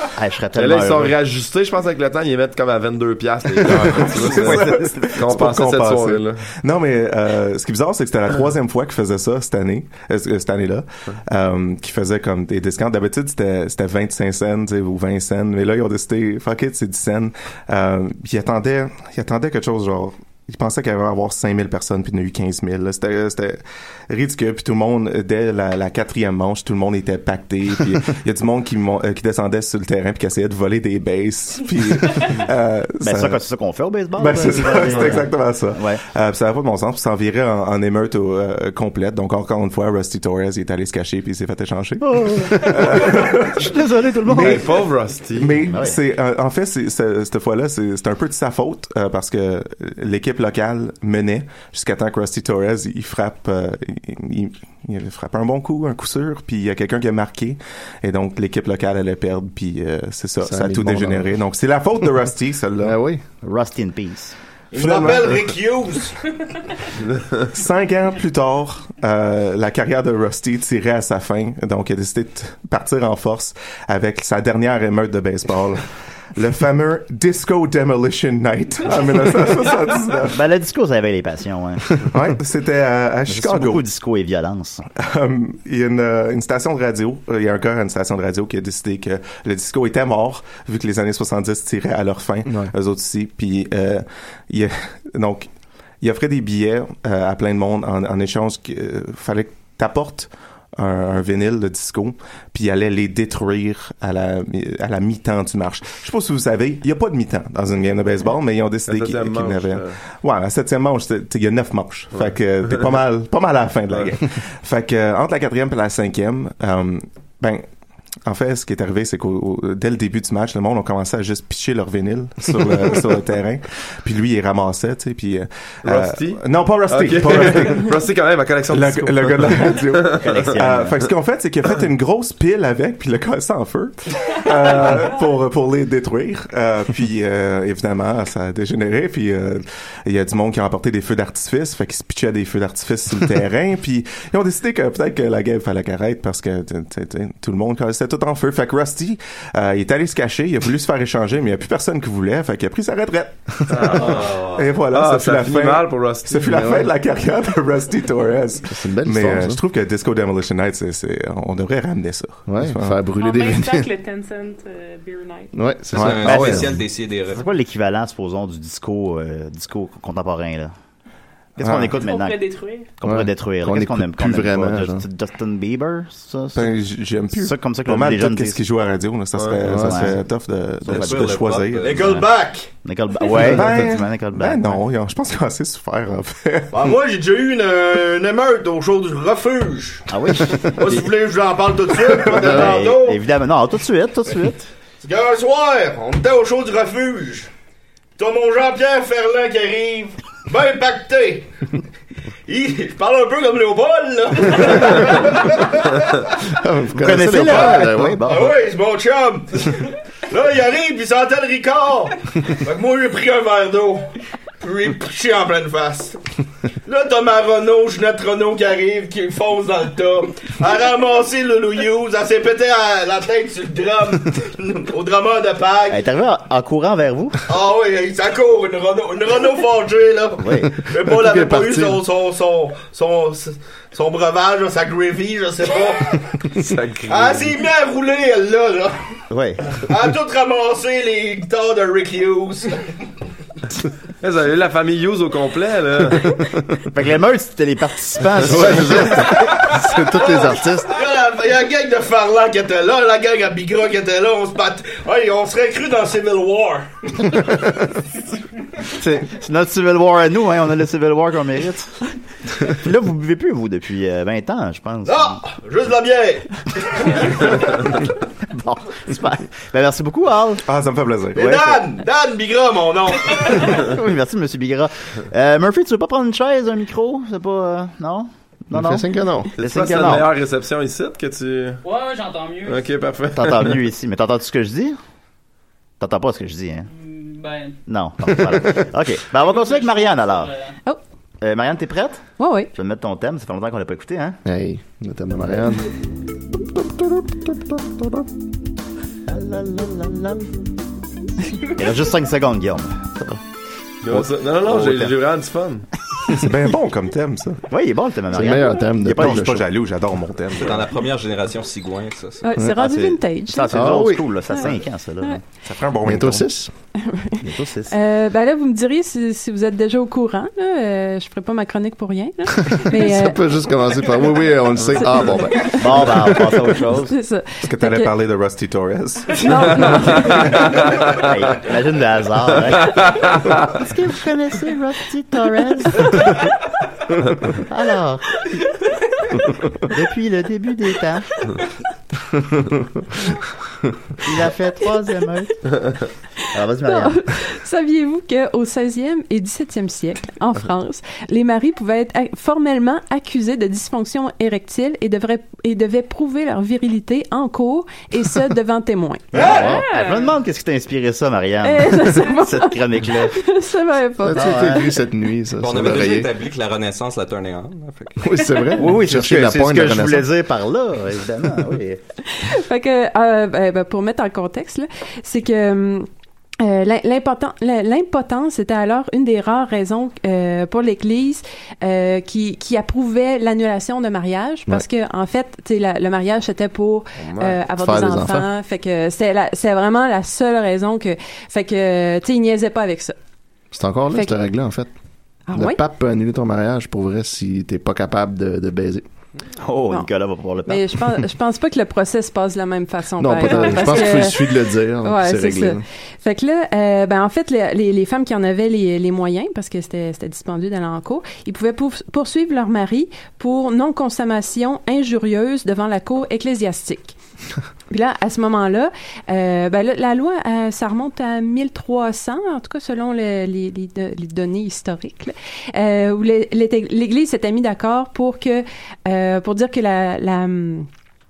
Ah, je serais Mais là, tellement ils sont heureux. réajustés. Je pense avec le temps, ils les mettent comme à 22 piastres, les gars. Tu vois, c'est- C'est pour Compenser cette compenser. soirée-là. Non, mais euh, ce qui est bizarre, c'est que c'était la troisième fois qu'ils faisaient ça cette année, euh, c- euh, cette année-là, euh, qu'ils faisaient comme des discounts. D'habitude, c'était c'était 25 cents tu sais, ou 20 cents, mais là, ils ont décidé, fuck it, c'est 10 cents. Euh, puis ils attendaient, ils attendaient quelque chose genre... Ils pensaient qu'il allait y avoir 5000 personnes, puis il y en a eu 15 000. là. C'était euh, c'était ridicule. Puis tout le monde, euh, dès la, la quatrième manche, tout le monde était pacté. Puis il y a du monde qui, mon- euh, qui descendait sur le terrain, puis qui essayait de voler des bases. Puis, euh, Ben, ça, c'est ça qu'on fait au Oh, baseball. ben, là. c'est ça, Ouais. c'est exactement ça. Ouais. Euh, pis ça n'a pas de bon sens. Puis ça en virait en, en émeute au, euh, complète. Donc, encore une fois, Rusty Torres il est allé se cacher puis il s'est fait échanger. Je suis désolé, tout le monde. Mais- pauvre Rusty. Mais Ouais. c'est euh, en fait, c'est, c'est- cette fois-là, c'est, c'est un peu de sa faute euh, parce que l'équipe locale menait jusqu'à temps que Rusty Torres il frappe, euh, il, il- il frappe un bon coup, un coup sûr, puis il y a quelqu'un qui a marqué et donc l'équipe locale allait perdre. Puis euh, c'est ça, Ça ça, a a mis tout le monde dégénéré. en- Donc c'est la faute de Rusty, celle-là. Ah oui. Rust in peace. Je m'appelle Rick Hughes. Cinq ans plus tard, euh, la carrière de Rusty tirait à sa fin, donc il a décidé de partir en force avec sa dernière émeute de baseball. Le fameux Disco Demolition Night en 1979. Ben, le disco, ça avait les passions, hein. Ouais, c'était à, à Chicago. beaucoup de disco et violence. Um, il y a une, euh, une station de radio, euh, il y a un gars à une station de radio qui a décidé que le disco était mort, vu que les années 70 tiraient à leur fin, eux autres aussi. Puis, euh, il y a- donc, il offrait des billets euh, à plein de monde en, en échange qu'il fallait que t'apportes un, un vinyle de disco, puis il allait les détruire à la, à la mi-temps du marche. Je sais pas si vous savez, il n'y a pas de mi-temps dans une game de baseball, mais ils ont décidé La qu'il qu'il septième y en manche, avait. euh. Ouais, la septième manche, c'est- t'sais, il y a neuf manches. Fait que t'es pas mal, pas mal à la fin de la game. fait que euh, entre la quatrième et la cinquième, euh, ben, en fait, ce qui est arrivé, c'est qu'au au- dès le début du match, le monde a commencé à juste pitcher leur vinyle sur le, sur le terrain. Puis lui, il ramassait, tu sais. Puis euh, Rusty? euh, non, pas Rusty. Ok. Pas Rusty. Rusty, quand même, à collection de Ah, le, disco. le gars de la radio. Collectionne. Euh, fait que ce qu'on fait, c'est qu'il a fait une grosse pile avec, puis il l'a cassé en feu euh, pour pour les détruire. Euh, puis euh, évidemment, ça a dégénéré. Puis euh, il y a du monde qui a emporté des feux d'artifice, fait qu'ils se pitchaient des feux d'artifice sur le terrain. Puis ils ont décidé que peut-être que la guerre fallait qu'elle arrête parce que tu sais, tu sais, tout le monde c'était tout en feu. Fait que Rusty, euh, il est allé se cacher, il a voulu se faire échanger, mais il n'y a plus personne qui voulait. Fait qu'il a pris sa retraite. Et voilà, Ah, ça, fut ça la finit fin. mal pour Rusty. Ça fut la Mais fin ouais. de la carrière de Rusty Torres. C'est une belle Mais histoire, euh, ça. je trouve que Disco Demolition Night, c'est, c'est- on devrait ramener ça. Ouais, Je pense. faire brûler En même temps que le Tencent euh, Beer Night. Ouais, c'est ça. Ah ouais. C'est quoi l'équivalent, supposons, du disco, euh, disco contemporain, là? Qu'est-ce qu'on Ah. écoute Qu'on maintenant? pourrait détruire. Qu'on pourrait Ouais. détruire. Qu'on Qu'est-ce qu'on écoute aime plus qu'on aime pas? vraiment, Just- Justin Bieber, ça? ça? Ben, j- j'aime plus. C'est ça, comme ça que Pas les mal jeunes tout disent. ce qui joue à la radio, là, ça serait, Ouais, ça ouais. serait tough de, de- Ouais, de sûr, le choisir. pop, là. Nickelback! Nickelback. Ouais, Ben, effectivement, Nickelback. Ben non, ils ont- je pense qu'ils ont assez souffert, en fait. Ah, moi, j'ai déjà eu une, euh, une émeute au jour du refuge. Ah oui? Moi, si vous voulez, je vous en parle tout de suite. pas de tantôt. Ouais, évidemment, non, tout de suite, tout de suite. C'est qu'un euh, soir, on était au show du refuge. T'as mon Jean-Pierre Ferland qui arrive, ben pacté. Il- je parle un peu comme Léopold, là. Vous connaissez Léopold? Léopold? Oui, bon. Ah oui, c'est mon chum. Là, il arrive, il sentait le ricard. Fait que moi, j'ai pris un verre d'eau. Puis, piché en pleine face. Là, t'as ma Renault, Jeanette Renault qui arrive, qui fonce dans le tas. Elle a ramassé le Hughes, elle s'est pété à la tête sur le drum, au drummer de Pâques. Elle est arrivée en, en courant vers vous. Ah oui, ça court, une Renault, une Renault forgée, là. Oui. Mais Paul Elle est n'avait pas eu partie. son, son, son, son, son breuvage, là, sa gravy, je sais pas. Ah, s'est mis à rouler, elle, là, là. Ouais. Elle a tout ramassé les guitares de Rick Hughes. Eh, Vous avez eu la famille Hughes au complet, là. fait que les meufs, c'était les participants. c'est tous les artistes. Là, Ah, la, la gang de Farland qui était là, la gang à Bigra qui était là, on se bat. Hey, on serait cru dans Civil War. C'est c'est notre Civil War à nous, hein. On a le Civil War qu'on mérite. Puis là, vous buvez plus, vous, depuis euh, 20 ans, je pense. Ah, juste de la bière. Bon, super. Ben, merci beaucoup, Al. Ah, ça me fait plaisir. Et Dan, Dan Bigra, mon nom. oui, merci, Monsieur Bigra. Euh, Murphy, tu veux pas prendre une chaise, un micro? C'est pas... euh, non? Non, non. Le C'est signe pas que la non. meilleure réception ici que tu. Ouais, j'entends mieux. Ok, parfait. T'entends mieux ici, mais t'entends-tu ce que je dis? T'entends pas ce que je dis, hein? Ben, Non. t'entends pas. ok, ben on va continuer avec Marianne, alors. Euh, Marianne, t'es prête? Oui, oui. Je vais te mettre ton thème, ça fait longtemps qu'on l'a pas écouté, hein? Hey, le thème de Marianne. Il reste juste 5 secondes, Guillaume. Non, ça- non, non, j'ai- j'ai vraiment du fun. C'est bien bon comme thème, ça. Oui, il est bon le thème à C'est Marianne. le meilleur thème de Il est pas, tout je le suis pas show. jaloux. jaloux, j'adore mon thème. C'est dans la première génération cigouin, ça. ça. Ouais, c'est Ah, rendu c'est- vintage. Ça, c'est Ah, du old oui. school, là. Ça a Ouais. 5 ans, ça, là. Ouais. Ça prend un bon Bientôt ringtone. 6. Bientôt 6. Euh, ben là, vous me diriez si, si vous êtes déjà au courant. Là, euh, je ferai pas ma chronique pour rien. là. Mais, euh, Ça peut juste commencer par oui, oui, on le sait. Ah, bon, ben. Bon, ben, on passe à autre chose. c'est ça. Est-ce que t'allais Fait que- parler de Rusty Torres? Non, non. Hey, imagine le hasard, hein? Est-ce que vous connaissez Rusty Torres? Alors, depuis le début des temps, il a fait trois émeutes. Alors, vas-y, Marianne. Non. Saviez-vous qu'au 16e et 17e siècle, en France, les maris pouvaient être ac- formellement accusés de dysfonction érectile et devraient, et devaient prouver leur virilité en cours, et ce, devant témoins. Ah, Je me demande qu'est-ce qui t'a inspiré ça, Marianne. Eh, je sais pas. Cette chronique-là. Je savais pas. As-tu été écrit cette nuit, ça? Bon, on ça avait va déjà rayer. établi que la Renaissance la tournait en. Oui, c'est vrai. Oui, oui, c'est ce Chercher que, la c'est ce pointe que de je voulais Renaissance. dire par là, évidemment, oui. Fait que, euh, ben, ben, pour mettre en contexte, là, c'est que hum, euh, l'im- l'important- l'im- l'impotence était alors une des rares raisons euh, pour l'Église euh, qui, qui approuvait l'annulation de mariage parce que en fait, tu sais, la- le mariage c'était pour euh, avoir Faire des des enfants. enfants. Fait que c'est la- c'est vraiment la seule raison que, fait que, tu sais, ils niaisaient pas avec ça. C'est encore là, Fait cette que- règle-là, en fait. le ouais? pape peut annuler ton mariage pour vrai si t'es pas capable de, de baiser. Oh, Bon. Nicolas va pouvoir le Mais je pense, je pense pas que le procès se passe de la même façon. Non, par pas tant. exemple, Je parce pense qu'il que- faut- il suffit de le dire, puis Ouais, c'est c'est réglé, ça. là. Fait que là, euh, ben, en fait, les, les- les femmes qui en avaient les, les moyens, parce que c'était c'était dispendieux d'aller en cours, ils pouvaient pour- poursuivre leur mari pour non-consommation injurieuse devant la cour ecclésiastique. Puis là, à ce moment-là, euh, ben là, la loi, euh, ça remonte à 1300, en tout cas selon le- les, les do- les données historiques, là, euh, où l'é- l'é- l'Église s'était mise d'accord pour que, euh, pour dire que la, la,